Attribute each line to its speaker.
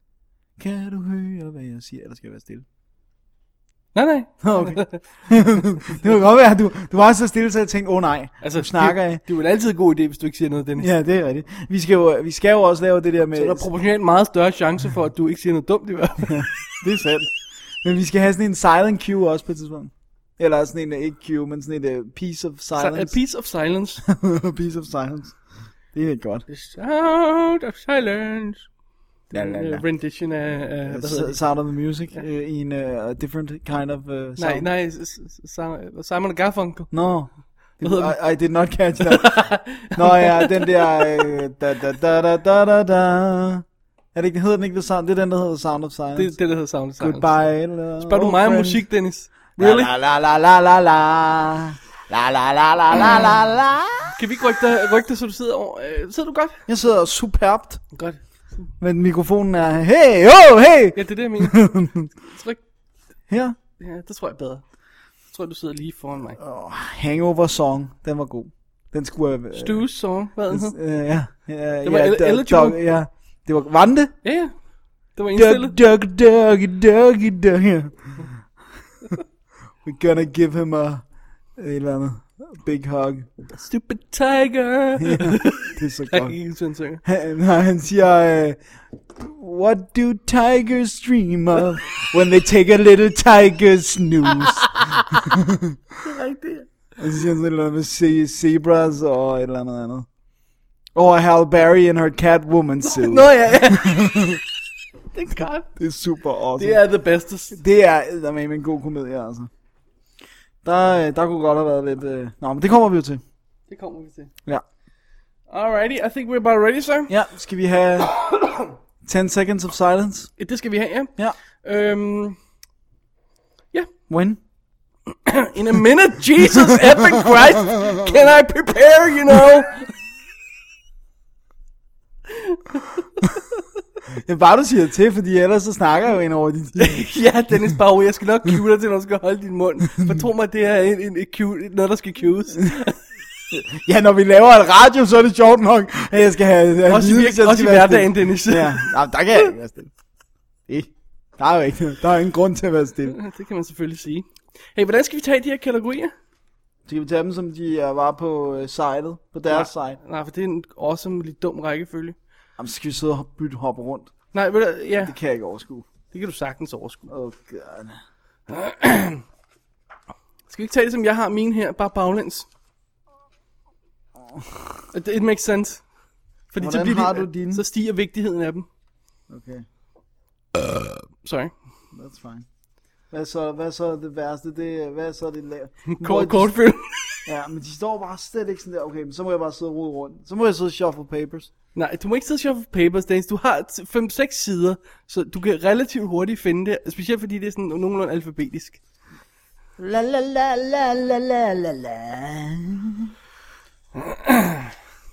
Speaker 1: Kan du høre, hvad jeg siger? Eller skal jeg være stille?
Speaker 2: Nej, nej.
Speaker 1: Nå, Okay. det kunne godt være, at du, du var så stille, så jeg tænkte, åh oh, nej, altså, nu snakker
Speaker 2: det,
Speaker 1: jeg.
Speaker 2: Det er jo en altid en god idé, hvis du ikke siger noget, Dennis.
Speaker 1: Ja, det er rigtigt. Vi skal jo, vi skal jo også lave det der med...
Speaker 2: Så er der proportionelt meget større chance for, at du ikke siger noget dumt i hvert fald.
Speaker 1: Det er sandt. Men vi skal have sådan en silent cue også på et tidspunkt. Eller sådan en, ikke cue, men sådan en uh, piece of
Speaker 2: Så, a
Speaker 1: silence.
Speaker 2: piece of silence.
Speaker 1: piece of silence. Det er godt.
Speaker 2: The sound of silence.
Speaker 1: La, la, la.
Speaker 2: Øh, rendition af, af hvad hedder
Speaker 1: S-
Speaker 2: det?
Speaker 1: Sound of the Music uh, i en uh, different kind of uh, sound.
Speaker 2: Nej, nej, s- s- s- Simon og Garfunkel.
Speaker 1: No.
Speaker 2: Hvad hedder
Speaker 1: I, I did not catch that. Nå ja, den der... øh, Da, da, da, da, da, da, da. Er det ikke, hedder den ikke The Sound? Det er den, der hedder Sound of Silence.
Speaker 2: Det er det, der hedder Sound of Silence.
Speaker 1: Goodbye. Eller,
Speaker 2: Spørg du
Speaker 1: oh,
Speaker 2: mig om
Speaker 1: friend.
Speaker 2: musik, Dennis? Really?
Speaker 1: La la la la la la. La la la la la la la.
Speaker 2: Kan vi ikke rykke dig, rykke dig så du sidder over? Øh, sidder du godt?
Speaker 1: Jeg sidder superbt,
Speaker 2: Godt.
Speaker 1: men mikrofonen er... Hey, oh, hey!
Speaker 2: Ja, det er det, jeg mener. Tryk.
Speaker 1: Her.
Speaker 2: Ja, det tror jeg er bedre. Jeg tror, du sidder lige foran mig.
Speaker 1: Oh, hangover song. Den var god. Den skulle... Øh,
Speaker 2: Stu's song, hvad er den hed?
Speaker 1: Øh, ja, ja,
Speaker 2: Det var
Speaker 1: ja,
Speaker 2: el-
Speaker 1: da-
Speaker 2: eligible.
Speaker 1: dog- ja, det var var den det?
Speaker 2: Ja, ja. Det var
Speaker 1: Dug,
Speaker 2: indstillet.
Speaker 1: dug, dug, dug, dug, ja. We're gonna give him a... Et eller andet. Big hug.
Speaker 2: Stupid tiger.
Speaker 1: Det er så
Speaker 2: Jeg
Speaker 1: godt.
Speaker 2: kan ikke sådan synge.
Speaker 1: Han, nej, han siger, øh, What do tigers dream of when they take a little tiger snooze? Og så siger han sådan et eller andet med ze- zebras Oh, og et eller andet andet. Og Hal Oh, Berry in her Catwoman suit.
Speaker 2: Nå ja, ja. det er godt.
Speaker 1: Det er super awesome.
Speaker 2: Det er the bestest.
Speaker 1: det er der med en god komedie, altså. Der, øh, der kunne godt have været lidt... Øh... Nå, men det kommer vi jo til.
Speaker 2: Det kommer vi til.
Speaker 1: Ja.
Speaker 2: Alrighty, I think we're about ready, sir.
Speaker 1: Ja, skal vi have 10 seconds of silence?
Speaker 2: Ja. Det skal vi have, ja.
Speaker 1: Ja.
Speaker 2: Øhm,
Speaker 1: When?
Speaker 2: in a minute, Jesus effing Christ, can I prepare, you know?
Speaker 1: Det er bare, du siger til, fordi ellers så snakker jeg jo ind over din tid.
Speaker 2: ja, Dennis Bauer, jeg skal nok cue dig til, når du skal holde din mund. For tro mig, det er en, en, en cue, noget, der skal cues.
Speaker 1: Ja, når vi laver en radio, så er det sjovt nok, at jeg skal have... have
Speaker 2: Også i,
Speaker 1: viden,
Speaker 2: virke,
Speaker 1: hvis jeg
Speaker 2: også i
Speaker 1: skal være
Speaker 2: hverdagen,
Speaker 1: stille.
Speaker 2: Dennis.
Speaker 1: Ja, Nå, men der kan jeg ikke være stille. Det. Der er jo ikke, der er ingen grund til at være stille.
Speaker 2: Det kan man selvfølgelig sige. Hey, hvordan skal vi tage de her kategorier?
Speaker 1: Skal vi tage dem, som de øh, var på øh, sitet, på deres ja. site?
Speaker 2: Nej, for det er en awesome, lidt dum rækkefølge.
Speaker 1: Jamen, så skal vi sidde og hop- bytte hoppe rundt?
Speaker 2: Nej, ved du, ja,
Speaker 1: Det kan jeg ikke overskue.
Speaker 2: det kan du sagtens overskue.
Speaker 1: Åh, oh, god.
Speaker 2: Skal vi ikke tage det, som jeg har min her, bare baglæns? It, it makes sense. Fordi
Speaker 1: Hvordan
Speaker 2: så, bliver
Speaker 1: har
Speaker 2: de,
Speaker 1: du dine?
Speaker 2: så stiger vigtigheden af dem.
Speaker 1: Okay,
Speaker 2: Sorry.
Speaker 1: that's fine. Hvad så, hvad så er det værste? Det, er- hvad så er det lavt?
Speaker 2: Kort, kort film.
Speaker 1: Ja, men de står bare slet ikke sådan der. Okay, men så må jeg bare sidde og rode rundt. Så må jeg sidde og shuffle papers.
Speaker 2: Nej, du må ikke sidde og shuffle papers, Dennis. Du har 5-6 sider, så du kan relativt hurtigt finde det. Specielt fordi det er sådan nogenlunde alfabetisk.
Speaker 1: La la la la la la la la.